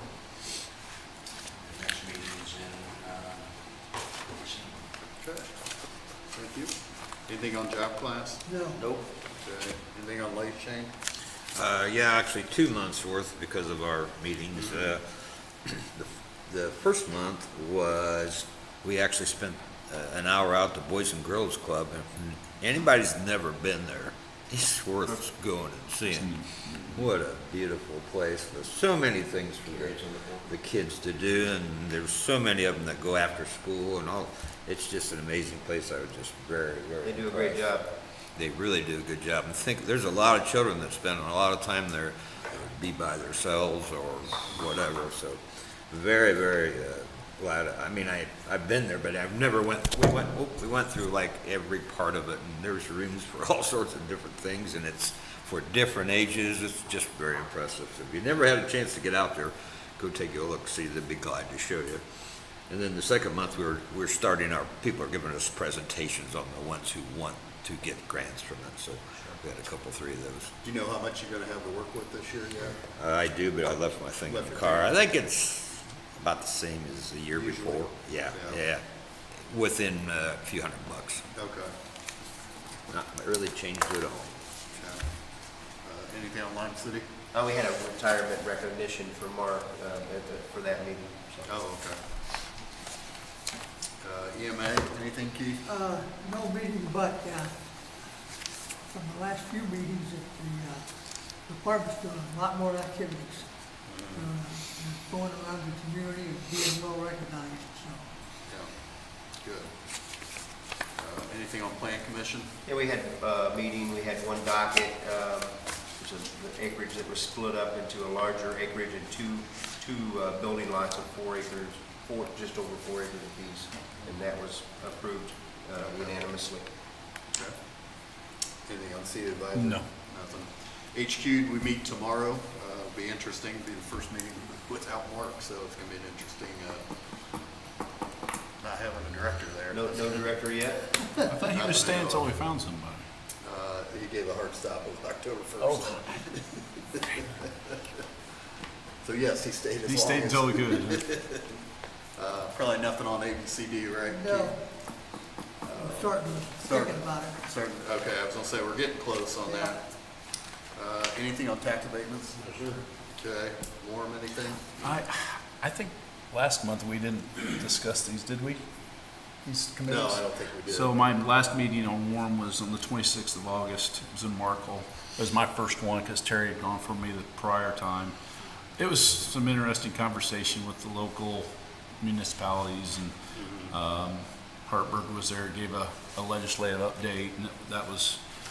The next meeting's in, uh, December. Okay, thank you. Anything on job class? No. Nope. Okay, anything on life change? Uh, yeah, actually, two months' worth because of our meetings. Uh, the- The first month was, we actually spent uh, an hour out at the Boys and Girls Club. and Anybody's never been there, it's worth going and seeing. What a beautiful place, there's so many things for the, the kids to do, and there's so many of them that go after school and all. It's just an amazing place, I was just very, very They do a great impressed job. they really do a good job. And think, there's a lot of children that spend a lot of time there, uh, be by themselves or whatever, so very, very uh, glad. I mean, I, I've been there, but I've never went, we went, oh, we went through like every part of it, and there's rooms for all sorts of different things, and it's for different ages, it's just very impressive. So if you never had a chance to get out there, go take a look, see, they'd be glad to show you. And then the second month, we we're, we we're starting our, people are giving us presentations on the ones who want to get grants from it, so we had a couple, three of those. Do you know how much you're gonna have to work with this year yet? I do, but I left my thing in Left the it car. there. I think it's about the same as the year Usually. before. Yeah, Yeah. yeah, within uh, a few hundred bucks. Okay. Not really changed at all. okay. Uh, Anything on Lime City? Uh, we had a retirement recognition for Mark, um, at the, for that meeting, so. Oh, okay. Uh, EMA, anything, Keith? Uh, no meeting, but, uh, from the last few meetings, that the, uh, department's doing a lot more activities. Uh, Going around the community and being well recognized, so. Yeah, good. Uh, Anything on Plan Commission? Yeah, we had uh, a meeting, we had one docket, um, which is the acreage that was split up into a larger acreage and two, two uh, building lots of four acres, four, just over four acres apiece, and that was approved uh, unanimously. Okay. Anything on City Advisor? No. Nothing. HQ, we meet tomorrow. Uh, It'll be interesting, be the first meeting without Mark, so it's gonna be an interesting, uh, not having a director there. No, no director yet? I thought he was staying until we found somebody. Uh, He gave a hard stop on October first. Oh. So yes, he stayed as long as. He stayed until we could. huh? Uh, Probably nothing on ABCD, right? No, Keith? I'm starting to Sorry. thinking about it. Certain- Okay, I was gonna say, we're getting close on that. Uh, Anything on tax abatements? Okay, Warm, anything? I, I think last month we didn't discuss these, did we? These committees? No, I don't think we did. So my last meeting on Warm was on the 26th of August. It was in Markle. It was my first one because Terry had gone for me the prior time. It was some interesting conversation with the local municipalities and Mm-hmm. um, Hartburg was there, gave a a legislative update, and that was